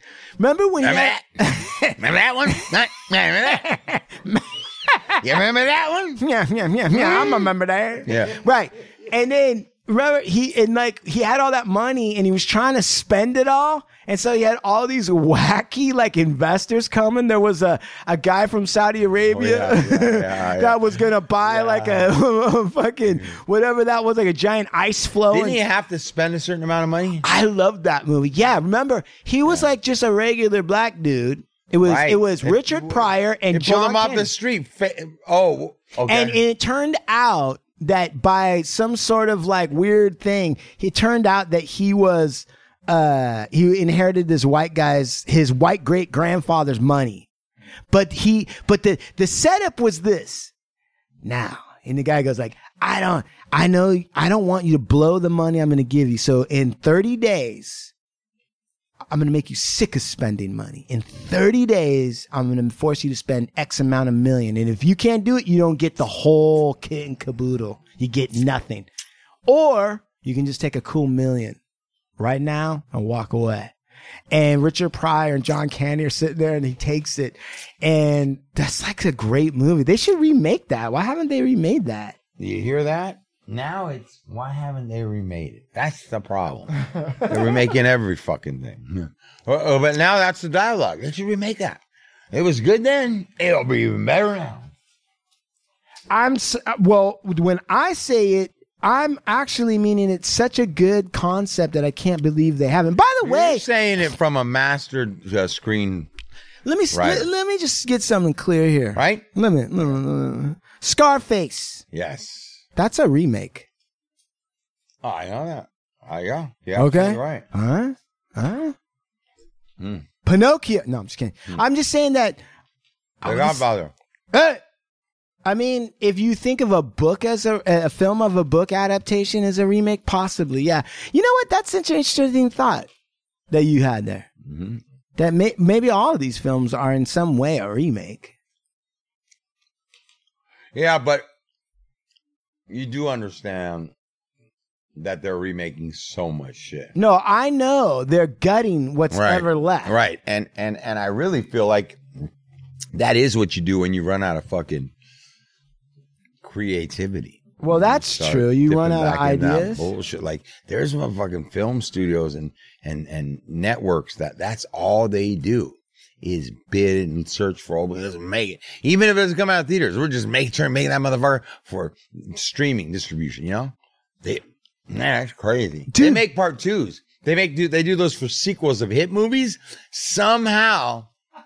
Remember when? you had- Remember that one? Not- remember that? you remember that one? yeah, yeah, yeah, yeah. I'm a member there. Yeah. Right. And then remember he and like he had all that money and he was trying to spend it all. And so he had all these wacky like investors coming. There was a, a guy from Saudi Arabia Oh, yeah, yeah, yeah, yeah. that was gonna buy like a, fucking whatever that was, like a giant ice flow. Didn't and- he have to spend a certain amount of money? I loved that movie. Yeah, remember he was like just a regular black dude. It was Right. it was They- Richard Pryor and They John pulled him off Candy. the street. Fa- oh, okay. And it turned out that by some sort of like weird thing, it turned out that he was uh he inherited this white guy's his white great grandfather's money. But he but the the setup was this. Now, and the guy goes like, "I don't I know I don't want you to blow the money I'm going to give you. So in 30 days, I'm going to make you sick of spending money. In 30 days, I'm going to force you to spend X amount of million. And if you can't do it, you don't get the whole kit and caboodle. You get nothing. Or you can just take a cool million right now and walk away. And Richard Pryor and John Candy are sitting there and he takes it. And that's like a great movie. They should remake that. Why haven't they remade that? Do you hear that? Now it's why haven't they remade it? That's the problem. They're remaking every fucking thing. Uh-oh, but now that's the dialogue. They should remake that. It was good then. It'll be even better now. I'm s- uh, well. When I say it, I'm actually meaning it's such a good concept that I can't believe they haven't. By the You're way, saying it from a master uh, screen, let me s Right. let, let me just get something clear here. right? Let me, let me- let me- Scarface. Yes. That's a remake. Oh, I know that. I yeah. Yeah. Okay. you're Right. All right. All right. Mm. Pinocchio. No, I'm just kidding. Hmm. I'm just saying that. The Godfather. Hey! I mean, if you think of a book as a, a film of a book adaptation as a remake, possibly, yeah. You know what? That's such an interesting thought that you had there. Mm-hmm. That may, maybe all of these films are in some way a remake. Yeah, but you do understand that they're remaking so much shit. No, I know they're gutting what's Right. ever left. Right. And and and I really feel like that is what you do when you run out of fucking creativity. Well, that's Start true. You dipping run out of back in that ideas. Bullshit. Like there's motherfucking film studios and and and networks that that's all they do is bid and search for. Oh, let's make it. Even if it doesn't come out of theaters, we're just make sure and make that motherfucker for streaming distribution. You know, they man, that's crazy. They Dude. make part twos. They make do they do those for sequels of hit movies. Somehow,